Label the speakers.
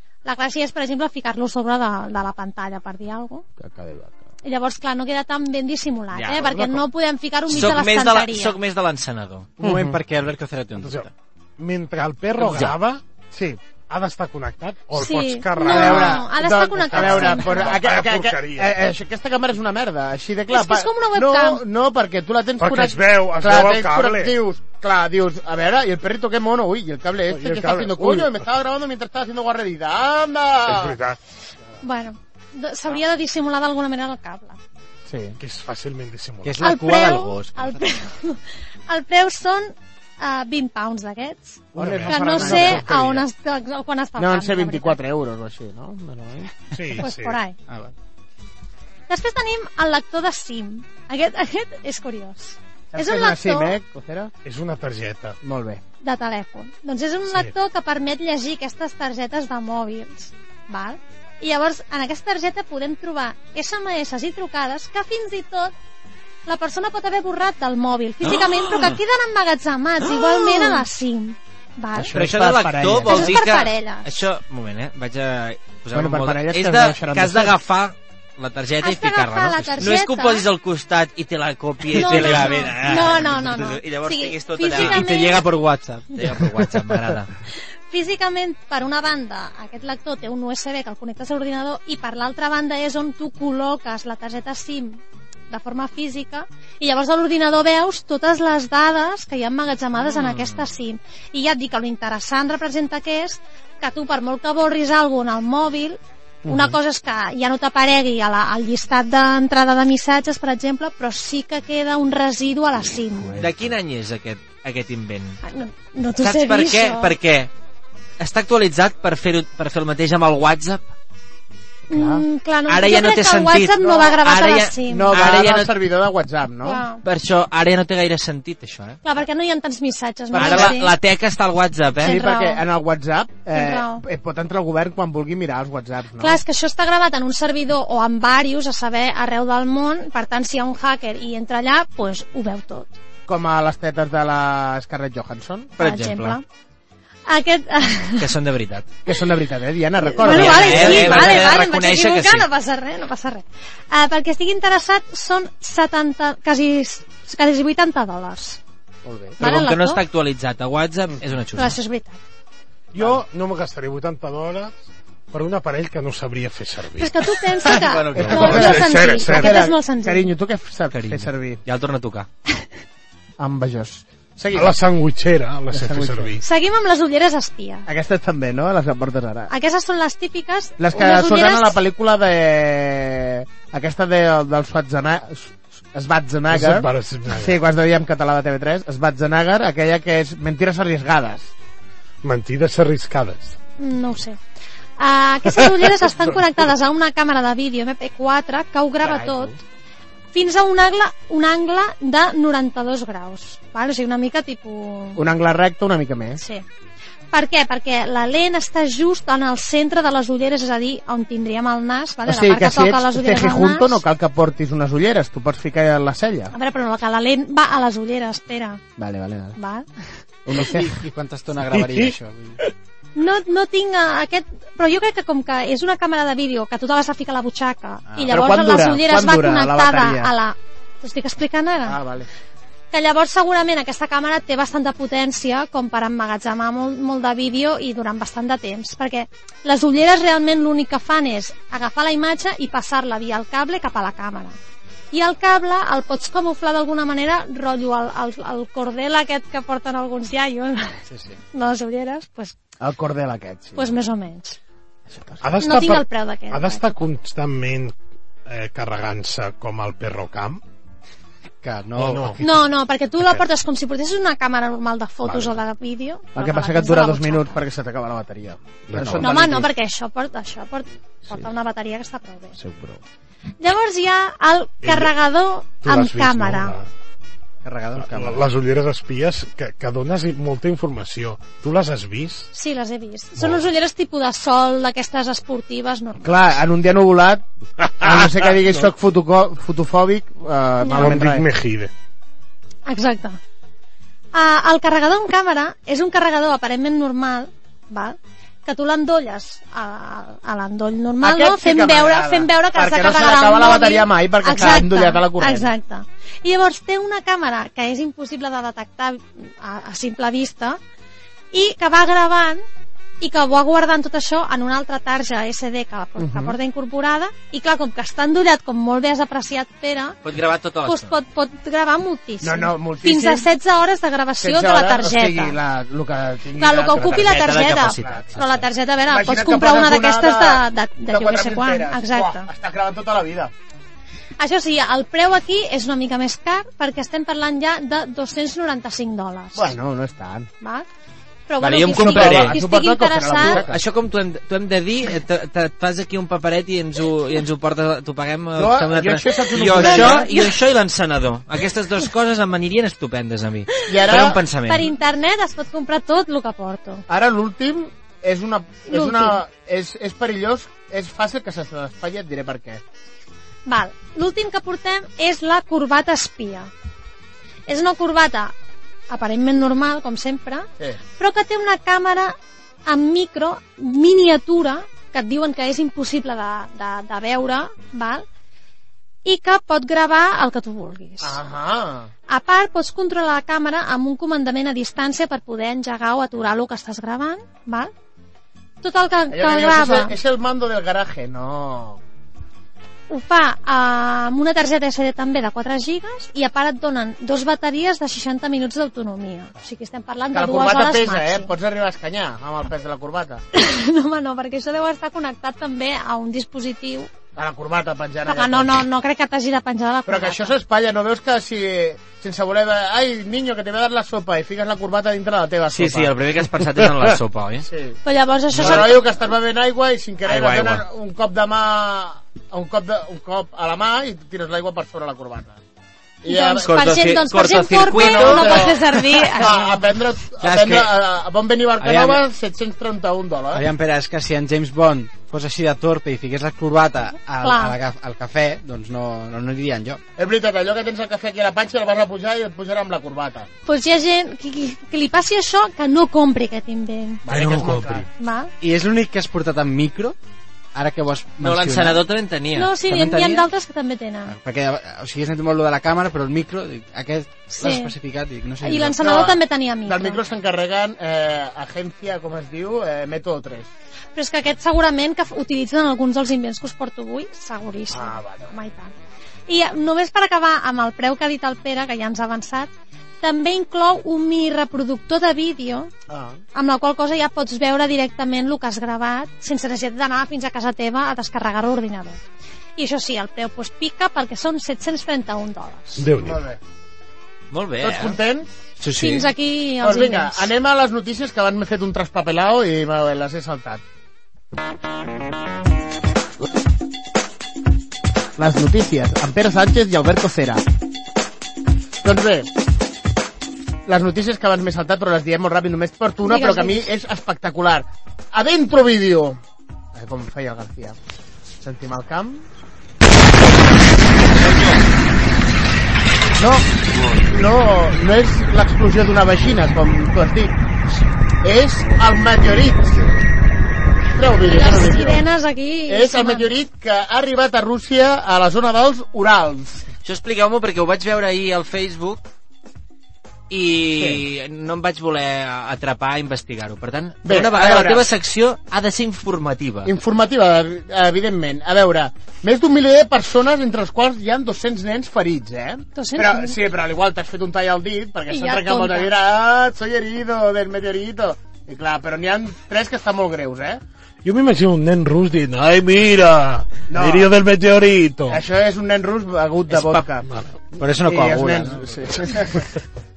Speaker 1: La gràcia és, per exemple, ficar-lo sobre de, de la pantalla, per dir alguna cosa.
Speaker 2: Caca de vaca.
Speaker 1: I llavors, clar, no queda tan ben dissimulat,
Speaker 3: Ja,
Speaker 1: eh? Perquè
Speaker 3: d'acord.
Speaker 1: no podem ficar-ho mig de
Speaker 3: Soc més, de la,
Speaker 1: l'estanteria.
Speaker 3: soc més de l'encenador.
Speaker 4: Un moment, perquè Albert Cocera té un
Speaker 5: Atenció,
Speaker 4: dubte.
Speaker 5: mentre el perro
Speaker 3: Ja.
Speaker 5: grava, sí, ha d'estar connectat o el
Speaker 1: Sí,
Speaker 5: pots
Speaker 1: no,
Speaker 5: carregar.
Speaker 6: A veure,
Speaker 1: ha d'estar
Speaker 6: doncs,
Speaker 1: connectat
Speaker 6: A veure,
Speaker 1: sempre.
Speaker 6: però, aqu aqu aqu
Speaker 5: porqueria.
Speaker 6: eh, eh, això- aquesta càmera és una merda, així de clar.
Speaker 1: És que és
Speaker 6: pa-
Speaker 1: com una webcam.
Speaker 6: No, no perquè tu la tens
Speaker 5: Perquè
Speaker 6: connect-
Speaker 5: es veu, es
Speaker 6: clar,
Speaker 5: veu el
Speaker 6: tens
Speaker 5: cable.
Speaker 6: connect- Dius, clar, dius, a veure, y el perrito qué mono, uy, y el cable
Speaker 5: Uy,
Speaker 6: este
Speaker 5: el
Speaker 6: que está
Speaker 5: cable,
Speaker 6: haciendo
Speaker 5: uy.
Speaker 6: coño, me estaba grabando mientras estaba haciendo guarrerita,
Speaker 5: És
Speaker 6: anda.
Speaker 5: veritat,
Speaker 1: Bueno, de-
Speaker 6: Ah.
Speaker 1: s'hauria de dissimular d'alguna manera el cable.
Speaker 6: Sí.
Speaker 5: que és fàcilment dissimulat.
Speaker 4: Que és la
Speaker 1: el
Speaker 4: cua
Speaker 1: preu,
Speaker 4: del gos.
Speaker 1: El preu, el preu són uh, 20 pounds d'aquests,
Speaker 5: Una
Speaker 6: Que
Speaker 1: que
Speaker 5: merda.
Speaker 1: no
Speaker 5: Una
Speaker 1: sé a
Speaker 5: porqueria.
Speaker 1: on està, quan està. el
Speaker 6: No, en
Speaker 1: cable,
Speaker 6: sé
Speaker 1: la
Speaker 6: 24 euros o així, no? Bueno, eh?
Speaker 5: Sí,
Speaker 1: veritat. Pues
Speaker 5: sí.
Speaker 1: por ahí.
Speaker 4: Ah, va.
Speaker 1: Després tenim el lector de SIM. Aquest, aquest és curiós.
Speaker 6: Saps
Speaker 1: És
Speaker 6: que
Speaker 1: un
Speaker 6: una
Speaker 1: lector
Speaker 6: SIM, eh, Cocera?
Speaker 5: És una targeta.
Speaker 6: Molt bé.
Speaker 1: de telèfon. Doncs és un
Speaker 5: Sí.
Speaker 1: lector que permet llegir aquestes targetes de mòbils. Val? I llavors, en aquesta targeta podem trobar SMS i trucades que fins i tot la persona pot haver borrat del mòbil físicament, però que queden emmagatzemats igualment a la SIM. Val?
Speaker 6: Això
Speaker 3: Però
Speaker 6: és
Speaker 3: això
Speaker 6: per
Speaker 3: de l'actor
Speaker 6: parelles.
Speaker 1: Això
Speaker 3: vol
Speaker 1: és
Speaker 3: dir
Speaker 1: per
Speaker 3: que...
Speaker 1: parelles.
Speaker 3: Això, un moment, eh? Vaig a posar
Speaker 6: Bueno,
Speaker 3: bueno,
Speaker 6: per
Speaker 3: molt...
Speaker 6: parelles
Speaker 3: És
Speaker 6: que
Speaker 3: de,
Speaker 6: no deixaran
Speaker 3: que has
Speaker 6: de ser.
Speaker 3: d'agafar la targeta
Speaker 1: Has
Speaker 3: i ficar-la, no?
Speaker 1: d'agafar la
Speaker 3: No és que ho
Speaker 1: targeta.
Speaker 3: posis al costat i te la copies
Speaker 1: No,
Speaker 3: i te la Ah,
Speaker 1: no, no. No, no, no, no.
Speaker 3: eh? I llavors
Speaker 1: Sí,
Speaker 3: tinguis tot allà.
Speaker 1: físicament-
Speaker 4: I te llega per WhatsApp.
Speaker 3: Te llega per WhatsApp, m'agrada.
Speaker 1: Físicament, per una banda, aquest lector té un USB que el connectes a l'ordinador i per l'altra banda és on tu col·loques la targeta SIM de forma física i llavors a l'ordinador veus totes les dades que hi ha emmagatzemades
Speaker 3: Ah.
Speaker 1: en aquesta SIM. I ja et dic que l'interessant representa que és que tu, per molt que borris alguna al mòbil, una cosa és que ja no t'aparegui a la- al llistat d'entrada de missatges, per exemple, però sí que queda un residu a la SIM.
Speaker 3: De quin any és aquest, aquest invent?
Speaker 1: No, no t'ho
Speaker 3: Saps
Speaker 1: sé
Speaker 3: per
Speaker 1: dir,
Speaker 3: què?
Speaker 1: això.
Speaker 3: Perquè està actualitzat per fer, per fer el mateix amb el WhatsApp.
Speaker 1: Mm, clar, no,
Speaker 3: Ara
Speaker 1: jo
Speaker 3: ja no
Speaker 1: crec
Speaker 3: té
Speaker 1: que el
Speaker 3: sentit.
Speaker 1: WhatsApp no,
Speaker 3: No,
Speaker 1: va gravat
Speaker 3: ara
Speaker 1: a la
Speaker 3: ja-
Speaker 1: SIM.
Speaker 6: No, va
Speaker 3: Ara ja
Speaker 6: al
Speaker 3: no-
Speaker 6: servidor de WhatsApp, no?
Speaker 1: Clar.
Speaker 3: Per això ara ja no té gaire sentit, això, eh?
Speaker 1: Clar, perquè no hi ha tants missatges. No
Speaker 3: Ara la, la teca està al WhatsApp, eh?
Speaker 6: Sí,
Speaker 1: Tens
Speaker 6: perquè
Speaker 1: raó.
Speaker 6: en el WhatsApp
Speaker 1: Tens
Speaker 6: eh,
Speaker 1: raó.
Speaker 6: eh, pot entrar el govern quan vulgui mirar els WhatsApps, no?
Speaker 1: Clar, és que això està gravat en un servidor o en varios, a saber, arreu del món. Per tant, si hi ha un hacker i entra allà, doncs ho veu tot,
Speaker 6: Com a les tetes de la Scarlett Johansson,
Speaker 1: per,
Speaker 3: Per exemple.
Speaker 1: exemple. Aquest...
Speaker 3: Que són de veritat.
Speaker 6: que són de veritat, eh, Diana? Recorda.
Speaker 1: Bueno, vale,
Speaker 3: eh,
Speaker 1: sí,
Speaker 3: eh, eh,
Speaker 1: vale, vale, em vaig
Speaker 3: reconèixer que
Speaker 1: equivocar,
Speaker 3: sí.
Speaker 1: no passa res, no passa res. Uh, perquè estigui interessat, són 70, quasi, quasi 80 dòlars.
Speaker 6: Molt bé.
Speaker 3: Però
Speaker 1: Vale,
Speaker 3: com que no
Speaker 1: l'actor?
Speaker 3: està actualitzat a WhatsApp, és una
Speaker 1: Però
Speaker 3: xusta.
Speaker 1: això és veritat.
Speaker 5: Jo no me gastaré 80 dòlars per un aparell que no sabria fer servir.
Speaker 1: Però és que tu pensa que...
Speaker 3: Bueno, clar.
Speaker 1: molt, molt
Speaker 5: Cert,
Speaker 1: senzill.
Speaker 5: cert.
Speaker 1: Aquest és molt senzill.
Speaker 6: Carinyo, tu què saps
Speaker 3: Carinyo.
Speaker 6: fer servir?
Speaker 3: Ja el torna a tocar.
Speaker 6: Envejós. Seguim.
Speaker 5: A la sandwitxera la sé fer
Speaker 6: sandwitxera.
Speaker 5: servir.
Speaker 1: Seguim amb les ulleres espia.
Speaker 6: Aquestes també, no? Les que portes ara.
Speaker 1: Aquestes són les típiques...
Speaker 6: Les que
Speaker 1: unes
Speaker 6: surten
Speaker 1: ulleres-
Speaker 6: a la pel·lícula de... Aquesta de, del Schwarzenegger... Schwarzenegger.
Speaker 5: Schwarzenegger.
Speaker 6: Sí, quan es deia en català de TV3. Schwarzenegger, aquella que és Mentires arriesgades.
Speaker 5: Mentides arriscades.
Speaker 1: No ho sé. Uh, aquestes ulleres estan connectades a una càmera de vídeo MP4 que ho grava tot fins a un angle, un angle de 92 graus. Val? O sigui, una mica tipus...
Speaker 6: Un angle recte una mica més.
Speaker 1: Sí. Per què? Perquè la lent està just en el centre de les ulleres, és a dir, on tindríem el nas, vale? la part que,
Speaker 6: si
Speaker 1: toca les
Speaker 6: ets
Speaker 1: ulleres
Speaker 6: Teji
Speaker 1: al nas...
Speaker 6: Junto no cal que portis unes ulleres, tu pots ficar la cella.
Speaker 1: A veure, però la- que la lent va a les ulleres, espera.
Speaker 6: Vale, vale, vale.
Speaker 1: Val?
Speaker 4: I, I quanta estona gravaria això? Vull dir,
Speaker 1: No, no tinc eh, aquest... Però jo crec que com que és una càmera de vídeo que tu te vas a ficar a la butxaca ah, i
Speaker 6: Però
Speaker 1: llavors
Speaker 6: quant
Speaker 1: les
Speaker 6: dura?
Speaker 1: ulleres
Speaker 6: Quant
Speaker 1: va
Speaker 6: dura la
Speaker 1: connectada
Speaker 6: bateria?
Speaker 1: a la... T'ho estic explicant ara?
Speaker 6: Ah, vale.
Speaker 1: Que llavors segurament aquesta càmera té bastant de potència com per emmagatzemar molt, molt de vídeo i durant bastant de temps, perquè les ulleres realment l'únic que fan és agafar la imatge i passar-la via el cable cap a la càmera. I el cable el pots camuflar d'alguna manera, rotllo el, el, el cordel aquest que porten alguns iaios,
Speaker 4: Sí, sí.
Speaker 1: de les ulleres, doncs pues,
Speaker 6: El cordel aquest, sí.
Speaker 1: pues més o menys.
Speaker 5: Ha
Speaker 1: No
Speaker 5: d'estar
Speaker 1: tinc el preu d'aquest, eh.
Speaker 5: Ha d'estar constantment eh, carregant-se com el perro camp.
Speaker 4: Que no...
Speaker 5: No, no.
Speaker 1: No, no, perquè tu la portes com si portessis una càmera normal de fotos
Speaker 5: Vale.
Speaker 1: o de vídeo. però
Speaker 6: El que
Speaker 1: la
Speaker 6: passa que et
Speaker 1: tens a
Speaker 6: dura
Speaker 1: la
Speaker 6: dos
Speaker 1: butxaca.
Speaker 6: minuts perquè se t'acaba la bateria.
Speaker 5: No,
Speaker 6: són
Speaker 1: No, home,
Speaker 6: de
Speaker 1: no,
Speaker 6: líquid.
Speaker 1: perquè això porta, això porta, porta una bateria que està prou bé.
Speaker 6: Sí, però...
Speaker 1: Llavors hi ha
Speaker 6: Eh,
Speaker 1: el carregador
Speaker 5: Tu l'has
Speaker 1: amb
Speaker 5: vist,
Speaker 1: càmera.
Speaker 5: no?
Speaker 6: Carregador amb
Speaker 5: La-
Speaker 6: càmera.
Speaker 5: la- Les ulleres espies que, que dones molta informació. Tu les has vist?
Speaker 1: Sí, les he vist. Són unes ulleres tipus de sol, d'aquestes esportives, no?
Speaker 6: Clar, en un dia nuvolat, a no ser que diguis soc fotoco- fotofòbic, eh,
Speaker 1: No.
Speaker 5: No em
Speaker 6: malament
Speaker 5: dic
Speaker 6: res.
Speaker 5: Mejide.
Speaker 1: Exacte. Ah, Uh, el carregador amb càmera és un carregador aparentment normal, val? que tu l'endolles a, a l'endoll normal,
Speaker 6: Aquest
Speaker 1: no?
Speaker 6: sí
Speaker 1: fent,
Speaker 6: que
Speaker 1: veure,
Speaker 6: m'agrada,
Speaker 1: fent veure que
Speaker 6: perquè no se
Speaker 1: s'acabarà
Speaker 6: n'acaba
Speaker 1: el
Speaker 6: la
Speaker 1: mòbil.
Speaker 6: bateria mai, perquè està
Speaker 1: Exacte,
Speaker 6: endollat a la corrent.
Speaker 1: Exacte. I llavors té una càmera que és impossible de detectar a, a simple vista i que va gravant i que va guardant tot això en una altra tarja SD que, que
Speaker 6: Mhm.
Speaker 1: porta incorporada i clar, com que està endollat, com molt bé has apreciat Pere,
Speaker 3: Pot gravar tota
Speaker 1: doncs
Speaker 3: l'estona.
Speaker 1: pot, pot gravar moltíssim.
Speaker 6: No, no, moltíssim.
Speaker 1: Fins a 16 hores de gravació
Speaker 6: 16
Speaker 1: de la
Speaker 6: hores,
Speaker 1: targeta.
Speaker 6: O sigui, la, el que, tingui
Speaker 1: Clar, el que ocupi la
Speaker 3: targeta de
Speaker 1: targeta.
Speaker 3: capacitat, sí,
Speaker 1: però la
Speaker 3: sí.
Speaker 1: targeta, a veure,
Speaker 6: Imagina't
Speaker 1: pots
Speaker 6: que
Speaker 1: comprar
Speaker 6: poses
Speaker 1: una d'aquestes de, de, de, jo què
Speaker 6: 4.000
Speaker 1: sé quan.
Speaker 6: peres.
Speaker 1: Exacte.
Speaker 6: Uah, estàs gravant tota la vida.
Speaker 1: Això sí, el preu aquí és una mica més car perquè estem parlant ja de 295 dòlars.
Speaker 6: Bueno, no és tant.
Speaker 1: Val? Però
Speaker 3: Vale,
Speaker 1: bueno,
Speaker 3: jo em
Speaker 1: qui estigui-
Speaker 3: compraré.
Speaker 1: Qui
Speaker 6: Suporto
Speaker 1: estigui
Speaker 6: que ho farà la
Speaker 1: interessat,
Speaker 6: butaca.
Speaker 3: Això com t'ho hem, t'ho hem de dir, eh, te, te, et fas aquí un paperet i ens ho, i ens ho portes, t'ho paguem... eh,
Speaker 6: Jo-
Speaker 3: t'ho hem de
Speaker 6: jo
Speaker 3: tra-
Speaker 6: això saps un
Speaker 3: jo
Speaker 6: problema.
Speaker 3: això, i això i l'encenador. Aquestes dues coses em anirien estupendes a mi.
Speaker 6: I ara-
Speaker 3: Però un pensament.
Speaker 1: per internet es pot comprar tot el que porto.
Speaker 6: Ara l'últim és una... És,
Speaker 1: L'últim.
Speaker 6: una és, és perillós, és fàcil que se t'espatlli, et diré per què.
Speaker 1: Val. L'últim que portem és la corbata espia. És una corbata aparentment normal, com sempre,
Speaker 6: Sí.
Speaker 1: però que té una càmera en micro, miniatura, que et diuen que és impossible de, de, de veure, val? i que pot gravar el que tu vulguis.
Speaker 6: Ah. Ahà.
Speaker 1: A part, pots controlar la càmera amb un comandament a distància per poder engegar o aturar el que estàs gravant, val? Tot el que, que
Speaker 6: Allò que dius, és,
Speaker 1: grava
Speaker 6: el, és el mando del garaje, no.
Speaker 1: ho fa eh, amb una targeta SD també de 4 gigas i a part et donen dos bateries de 60 minuts d'autonomia. O sigui, estem parlant
Speaker 6: Que la
Speaker 1: de dues
Speaker 6: corbata
Speaker 1: hores
Speaker 6: pesa, eh?
Speaker 1: màxim.
Speaker 6: Pots arribar a escanyar amb el pes de la corbata.
Speaker 1: No, home, no, perquè això deu estar connectat també a un dispositiu
Speaker 6: A la corbata penjant.
Speaker 1: Però
Speaker 6: allà.
Speaker 1: no, no, no crec que t'hagi de penjar de la
Speaker 6: Però
Speaker 1: corbata.
Speaker 6: que això s'espatlla, no veus que si sense voler... va- Ai, niño, que te voy a dar la sopa i fiques la corbata dintre de la teva
Speaker 3: Sí, sí,
Speaker 6: sopa.
Speaker 3: el primer que has pensat és en la sopa, oi?
Speaker 6: Sí, sí.
Speaker 1: Però llavors això
Speaker 6: Això
Speaker 1: no,
Speaker 6: rotllo que estàs bevent aigua i sin querer
Speaker 3: Aigua,
Speaker 6: et donen
Speaker 3: aigua.
Speaker 6: un cop de mà un cop, de, un cop a la mà i tires l'aigua per sobre la corbata. I a,
Speaker 1: Doncs,
Speaker 6: a,
Speaker 1: per
Speaker 3: Corto
Speaker 1: gent,
Speaker 3: ci-
Speaker 1: doncs per gent torpe
Speaker 3: cortocircuito,
Speaker 1: no
Speaker 6: però-
Speaker 1: pot fer servir això.
Speaker 6: a prendre, a,
Speaker 3: Clar, és
Speaker 6: prendre,
Speaker 3: que-
Speaker 6: a, a bon venir Barcanova, 731 dòlars.
Speaker 4: Aviam, Pere, és que si en James Bond fos així de torpe i fiqués la corbata al,
Speaker 1: Clar.
Speaker 4: al, ca- al cafè, doncs no, no, no aniria enlloc.
Speaker 6: És veritat, allò que tens el cafè aquí a la panxa el vas a pujar i et pujarà amb la corbata.
Speaker 1: Doncs hi ha gent que, que, que li passi això que no compri aquest invent.
Speaker 6: Vale, que és molt car.
Speaker 1: Va?
Speaker 4: I és l'únic que has portat en micro, ara que ho has
Speaker 3: No,
Speaker 4: mencionat.
Speaker 3: l'encenador també en tenia.
Speaker 1: No, sí,
Speaker 4: També
Speaker 1: n'hi ha- n'hi ha
Speaker 4: tenia?
Speaker 1: d'altres que també tenen.
Speaker 4: Perquè, o sigui, he sentit molt lo de la càmera, però el micro, dic, aquest
Speaker 1: Sí.
Speaker 4: l'has especificat, dic, no sé.
Speaker 1: I l'encenador
Speaker 6: No,
Speaker 1: també tenia
Speaker 6: Del micro
Speaker 1: micro.
Speaker 6: s'encarreguen eh, agència, com es diu, eh, Método 3.
Speaker 1: Però és que aquest segurament que f- utilitzen alguns dels invents que us porto avui, seguríssim.
Speaker 6: Ah, vale.
Speaker 1: Home, i tant. I eh, només per acabar amb el preu que ha dit el Pere, que ja ens ha avançat, també inclou un mini reproductor de vídeo
Speaker 6: Ah.
Speaker 1: amb la qual cosa ja pots veure directament el que has gravat sense necessitat d'anar fins a casa teva a descarregar l'ordinador. I això sí, el preu pues, pica perquè són 731 dòlars.
Speaker 5: déu nhi
Speaker 6: Molt bé.
Speaker 3: Molt bé,
Speaker 6: Tots
Speaker 3: eh?
Speaker 6: contents?
Speaker 4: Sí, sí.
Speaker 1: Fins aquí els
Speaker 6: Doncs vinga,
Speaker 1: invents.
Speaker 6: anem a les notícies que abans m'he fet un traspapelao i me les he saltat.
Speaker 4: Les notícies, amb Pere Sánchez i Alberto Cera.
Speaker 6: Doncs bé, les notícies que abans m'he saltat, però les diem molt ràpid, només porto una,
Speaker 1: Digues,
Speaker 6: però que a mi
Speaker 1: digues.
Speaker 6: és espectacular. Adentro vídeo! Eh, com feia el García. Sentim el camp. No, no, no és l'explosió d'una vagina, com tu has dit. És el meteorit. Treu vídeo,
Speaker 1: Les
Speaker 6: treu vídeo.
Speaker 1: sirenes aquí...
Speaker 6: És el
Speaker 1: home,
Speaker 6: meteorit que ha arribat a Rússia a la zona dels Urals.
Speaker 3: Això expliqueu-m'ho perquè ho vaig veure ahir al Facebook i no em vaig voler atrapar a investigar-ho. Per tant,
Speaker 6: Bé,
Speaker 3: Bé, una
Speaker 6: a
Speaker 3: vegada
Speaker 6: veure.
Speaker 3: la teva secció ha de ser informativa.
Speaker 6: Informativa, evidentment. A veure, més d'un miler de persones, entre els quals hi ha 200 nens ferits, eh?
Speaker 1: 200
Speaker 6: però,
Speaker 1: nens?
Speaker 6: sí, però al igual t'has fet un tall al dit, perquè
Speaker 1: I
Speaker 6: s'ha
Speaker 1: ja
Speaker 6: trencat molt de
Speaker 1: tonta.
Speaker 6: dir, ah, soy herido del meteorito. I clar, però n'hi ha tres que estan molt greus, eh?
Speaker 5: Jo m'imagino un nen rus dient, ai, mira,
Speaker 6: No.
Speaker 5: no. herido del meteorito.
Speaker 6: Això és un nen rus begut de
Speaker 4: És
Speaker 6: vodka.
Speaker 4: Però això no
Speaker 6: I els
Speaker 4: coagula,
Speaker 6: nens-
Speaker 4: no?
Speaker 6: sí.